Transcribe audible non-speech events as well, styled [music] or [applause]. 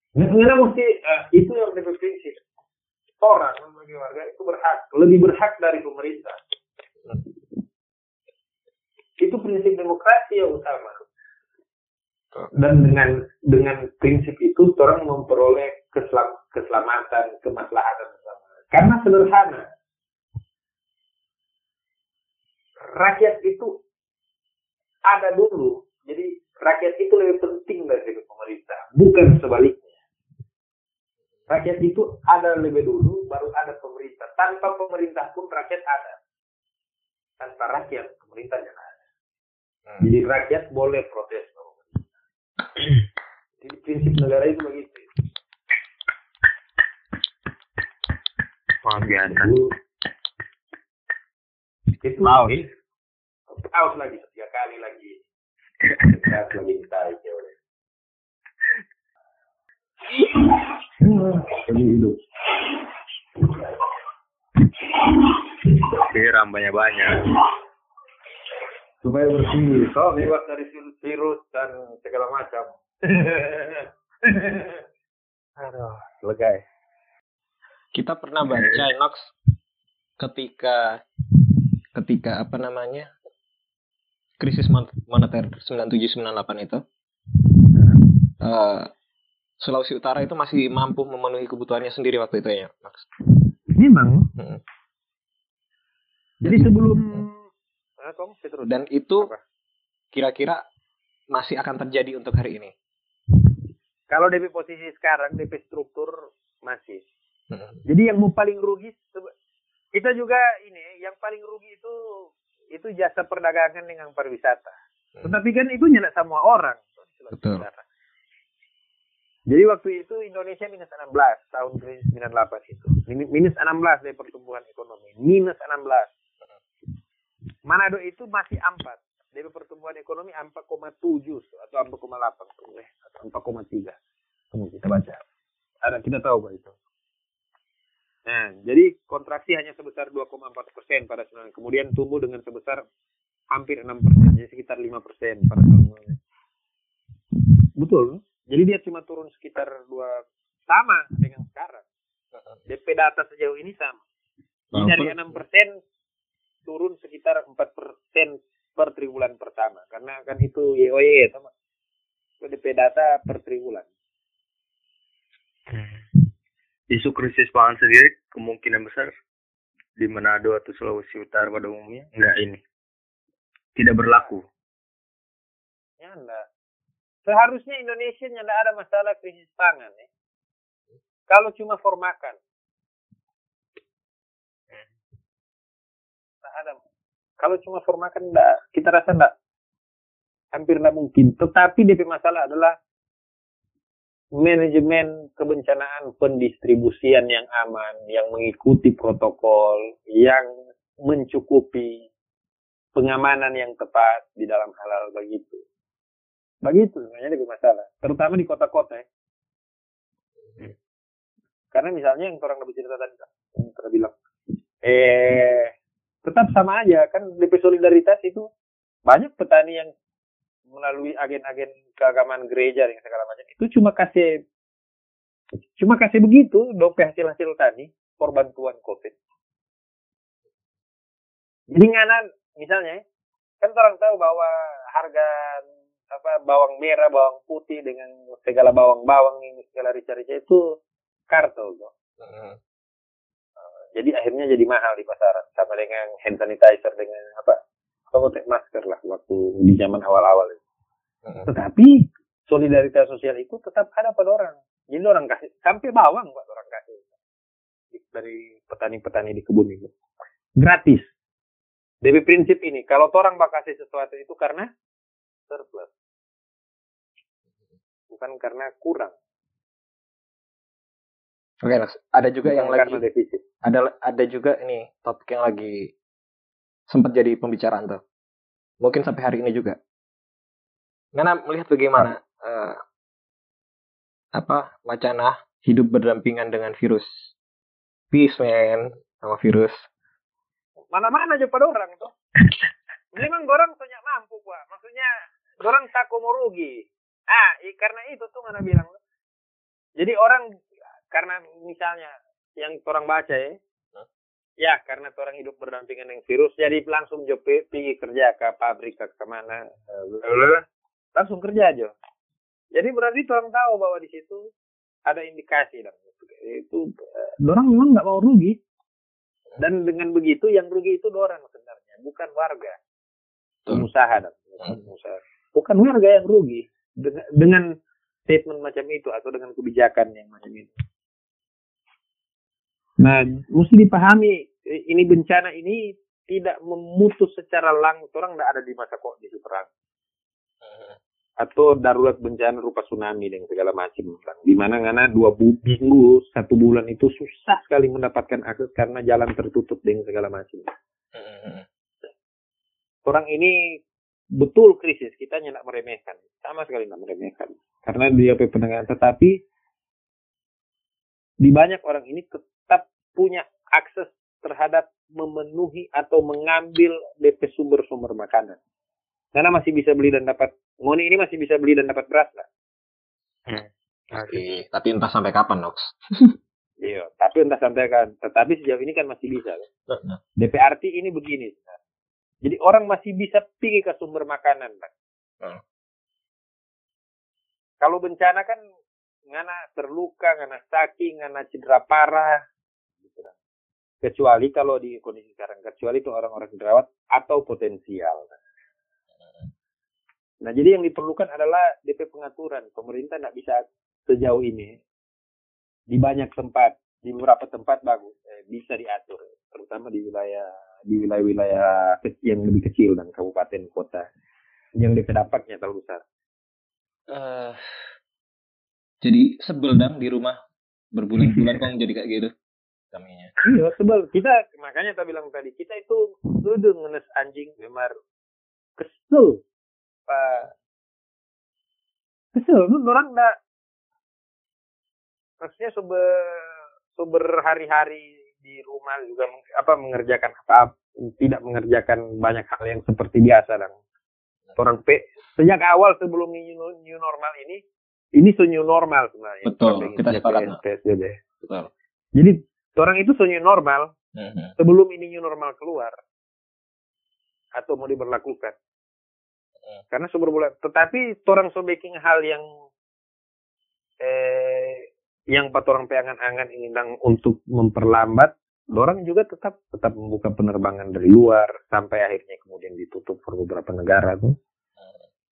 Negara mesti eh, itu yang lebih prinsip. Orang sebagai warga itu berhak, lebih berhak dari pemerintah. Itu prinsip demokrasi yang utama. Dan dengan dengan prinsip itu orang memperoleh keselam, keselamatan, kemaslahatan bersama. Karena sederhana. Rakyat itu ada dulu. Jadi rakyat itu lebih penting dari pemerintah, bukan sebaliknya. Rakyat itu ada lebih dulu, baru ada pemerintah. Tanpa pemerintah pun rakyat ada. Tanpa rakyat, pemerintah jangan ada. Hmm. Jadi rakyat boleh protes. Jadi prinsip negara itu begitu. Luar biasa. Itu out. Out lagi, tiga kali lagi. Out lagi ditarik ya udah. Jadi hidup. Biar banyak-banyak supaya bersih so bebas dari virus dan segala macam aduh lega ya. kita pernah baca Inox ketika ketika apa namanya krisis moneter 9798 itu uh, Sulawesi Utara itu masih mampu memenuhi kebutuhannya sendiri waktu itu ya Max memang hmm. jadi sebelum dan itu kira-kira masih akan terjadi untuk hari ini. Kalau DP posisi sekarang, DP struktur masih. Hmm. Jadi yang mau paling rugi, kita juga ini, yang paling rugi itu itu jasa perdagangan dengan pariwisata. Hmm. Tetapi kan itu nyala semua orang. Betul. Jadi waktu itu Indonesia minus 16 tahun 98 itu. Minus 16 dari pertumbuhan ekonomi. Minus 16. Manado itu masih 4. Dari pertumbuhan ekonomi 4,7 atau 4,8 eh, atau 4,3. Tunggu kita baca. Ada kita tahu Pak itu. Nah, jadi kontraksi hanya sebesar 2,4 persen pada tahun kemudian tumbuh dengan sebesar hampir 6 persen, jadi sekitar 5 persen pada tahun Betul. Jadi dia cuma turun sekitar dua sama dengan sekarang. DP data sejauh ini sama. Jadi dari 6 persen turun sekitar 4 persen per triwulan pertama karena kan itu YOY sama PDP data per triwulan. Isu krisis pangan sendiri kemungkinan besar di Manado atau Sulawesi Utara pada umumnya enggak ini tidak berlaku. Ya enggak. Seharusnya Indonesia tidak ada masalah krisis pangan ya. Kalau cuma formakan. ada. Kalau cuma formakan enggak, kita rasa enggak. Hampir enggak mungkin. Tetapi DP masalah adalah manajemen kebencanaan pendistribusian yang aman, yang mengikuti protokol, yang mencukupi pengamanan yang tepat di dalam halal begitu. Begitu sebenarnya lebih masalah, terutama di kota-kota ya. Karena misalnya yang orang lebih cerita tadi, yang pernah bilang, eh tetap sama aja kan DP solidaritas itu banyak petani yang melalui agen-agen keagamaan gereja dan segala macam itu cuma kasih cuma kasih begitu dompet hasil hasil tani for bantuan covid. Jadi ngana misalnya kan orang tahu bahwa harga apa bawang merah bawang putih dengan segala bawang-bawang ini segala rica-rica itu kartel tuh jadi akhirnya jadi mahal di pasaran sama dengan hand sanitizer dengan apa atau masker lah waktu di zaman awal-awal itu. Tetapi solidaritas sosial itu tetap ada pada orang. Jadi orang kasih sampai bawang buat orang kasih dari petani-petani di kebun itu gratis. Dari prinsip ini, kalau orang bakal kasih sesuatu itu karena surplus, bukan karena kurang. Oke, okay, ada juga yang lagi defisit. Ada ada juga ini topik yang lagi sempat jadi pembicaraan tuh. Mungkin sampai hari ini juga. Nana melihat bagaimana uh, apa wacana hidup berdampingan dengan virus. Peace man sama virus. Mana-mana aja pada orang tuh. [laughs] Memang orang banyak mampu, Pak. Maksudnya orang tak mau rugi. Ah, karena itu tuh mana bilang Jadi orang karena misalnya yang orang baca ya? Ya karena orang hidup berdampingan dengan virus, jadi langsung jo pergi kerja ke pabrik ke ke mana, eh, blablabla. langsung kerja aja. Jadi berarti orang tahu bahwa di situ ada indikasi dan itu eh, orang memang nggak mau rugi. Dan dengan begitu yang rugi itu orang sebenarnya, bukan warga, pengusaha dan pengusaha. Bukan warga yang rugi dengan, dengan statement macam itu atau dengan kebijakan yang macam itu. Nah, mesti dipahami eh, ini bencana ini tidak memutus secara langsung. Orang tidak ada di masa kondisi perang atau darurat bencana rupa tsunami dan segala macam. Di mana karena dua minggu satu bulan itu susah sekali mendapatkan akses karena jalan tertutup dengan segala macam. Orang ini betul krisis kita tidak meremehkan. Sama sekali tidak meremehkan. Karena dia pendengaran. Tetapi di banyak orang ini punya akses terhadap memenuhi atau mengambil DP sumber-sumber makanan karena masih bisa beli dan dapat ngoni ini masih bisa beli dan dapat beras lah Oke, tapi entah sampai kapan, Nox. [laughs] iya tapi entah sampai kan tetapi sejauh ini kan masih bisa kan? DPRT ini begini. Jadi orang masih bisa pergi ke sumber makanan, Pak. Hmm. Kalau bencana kan ngana terluka, ngana sakit, ngana cedera parah. Gitu kan. Kecuali kalau di kondisi sekarang, kecuali itu orang-orang dirawat atau potensial. Nah, jadi yang diperlukan adalah DP pengaturan. Pemerintah tidak bisa sejauh ini. Di banyak tempat, di beberapa tempat bagus, eh, bisa diatur. Terutama di wilayah di wilayah-wilayah yang lebih kecil dan kabupaten kota yang DP dapatnya terlalu besar. Eh, jadi sebel dong di rumah berbulan-bulan kok jadi kayak gitu. Kaminya. Iya, sebel. Kita makanya tak bilang tadi kita itu duduk ngenes anjing memar kesel. Pak. Kesel, lu orang enggak maksudnya sumber sumber hari-hari di rumah juga meng- apa mengerjakan apa tidak mengerjakan banyak hal yang seperti biasa dan orang P sejak awal sebelum new, new normal ini ini so new normal sebenarnya Betul, kita sepakat, PSBB. Betul. jadi orang itu new normal Mhm. sebelum ini new normal keluar atau mau diberlakukan. Hmm. Karena sumber bulan. Tetapi orang so baking hal yang eh yang pat orang peangan-angan dang untuk memperlambat, orang juga tetap tetap membuka penerbangan dari luar sampai akhirnya kemudian ditutup for beberapa negara tuh.